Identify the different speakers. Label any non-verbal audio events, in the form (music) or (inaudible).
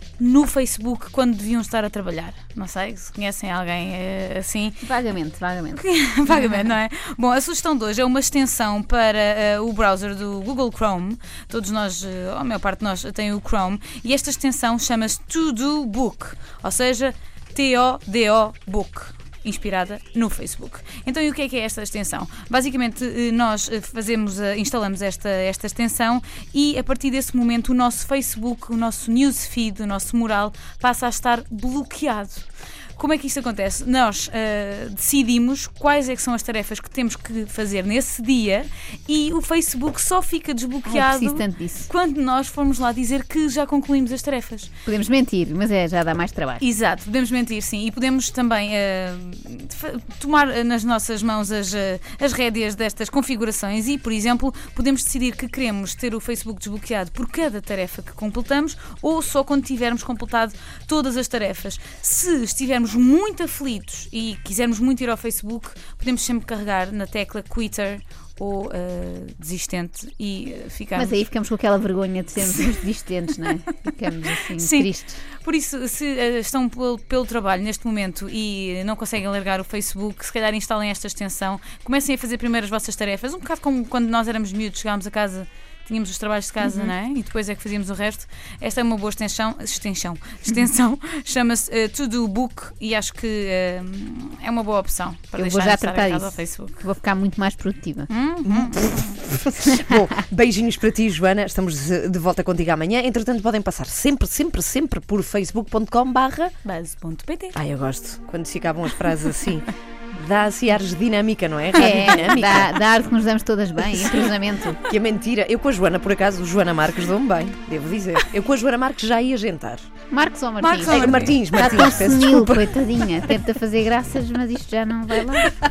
Speaker 1: no Facebook quando deviam estar a trabalhar. Não sei se conhecem alguém eh, assim.
Speaker 2: Vagamente, vagamente.
Speaker 1: (laughs) Vagamente, não é? Bom, a sugestão de hoje é uma extensão para eh, o browser do Google Chrome. Todos nós, eh, a maior parte de nós, tem o Chrome. E esta extensão chama-se To Do Book, ou seja, T-O-D-O Book. Inspirada no Facebook. Então, e o que é que é esta extensão? Basicamente, eh, nós eh, fazemos, eh, instalamos esta, esta extensão e a partir desse momento o nosso Facebook, o nosso newsfeed, o nosso mural passa a estar bloqueado. Como é que isto acontece? Nós ah, decidimos quais é que são as tarefas que temos que fazer nesse dia e o Facebook só fica
Speaker 2: Ai,
Speaker 1: desbloqueado
Speaker 2: preciso tanto disso.
Speaker 1: quando nós formos lá dizer que já concluímos as tarefas.
Speaker 2: Podemos mentir, mas é, já dá mais trabalho.
Speaker 1: Exato, podemos mentir, sim. E podemos também eh, fa- tomar eh, nas nossas mãos as, eh, as rédeas destas configurações e, por exemplo, podemos decidir que queremos ter o Facebook desbloqueado por cada tarefa que completamos ou só quando tivermos completado todas as tarefas. Se estivermos muito aflitos e quisermos muito ir ao Facebook, podemos sempre carregar na tecla Quitter ou eh, desistente e eh, ficarmos.
Speaker 2: Mas é aí ficamos com aquela vergonha de sermos uns desistentes, não é? Ficamos assim,
Speaker 1: Sim.
Speaker 2: tristes.
Speaker 1: Por isso, se eh, estão pelo, pelo trabalho neste momento e não conseguem largar o Facebook, se calhar instalem esta extensão, comecem a fazer primeiro as vossas tarefas, um bocado como quando nós éramos miúdos, chegámos a casa. Tínhamos os trabalhos de
Speaker 2: Uhum.
Speaker 1: casa, não é? E depois é que fazíamos o resto. Esta é uma boa extensão. Extensão.
Speaker 2: (laughs)
Speaker 1: Extensão. Chama-se eh, To Do Book e acho que eh, é uma boa opção para
Speaker 2: Eu vou
Speaker 1: deixar de
Speaker 2: já
Speaker 1: estar
Speaker 2: tratar
Speaker 1: a casa ao
Speaker 2: disso. Uhum.
Speaker 1: Facebook. Uhum.
Speaker 2: Vou ficar muito mais produtiva.
Speaker 3: Bom, beijinhos para ti, Joana. Estamos eh, de volta contigo amanhã. Entretanto, podem passar sempre, sempre, sempre por facebook.com/barra
Speaker 1: Base.pt
Speaker 3: Ai, eu gosto. Quando ficavam as frases assim, dá-se ares de dinâmica, não é?
Speaker 2: É,
Speaker 3: Radiodinâmica.
Speaker 2: dá, dá ar que nos damos todas bem, em cruzamento.
Speaker 3: Que é mentira. Eu com a Joana, por acaso, Joana Marques dou-me bem, devo dizer. Eu com a Joana Marques já ia jantar.
Speaker 2: Marcos ou
Speaker 1: Marcos
Speaker 2: Martins?
Speaker 1: ou
Speaker 3: Ei, Martins,
Speaker 2: Está
Speaker 3: Martins,
Speaker 2: tão
Speaker 3: peço
Speaker 2: senil,
Speaker 3: desculpa.
Speaker 2: coitadinha. Tenta fazer graças, mas isto já não vai lá.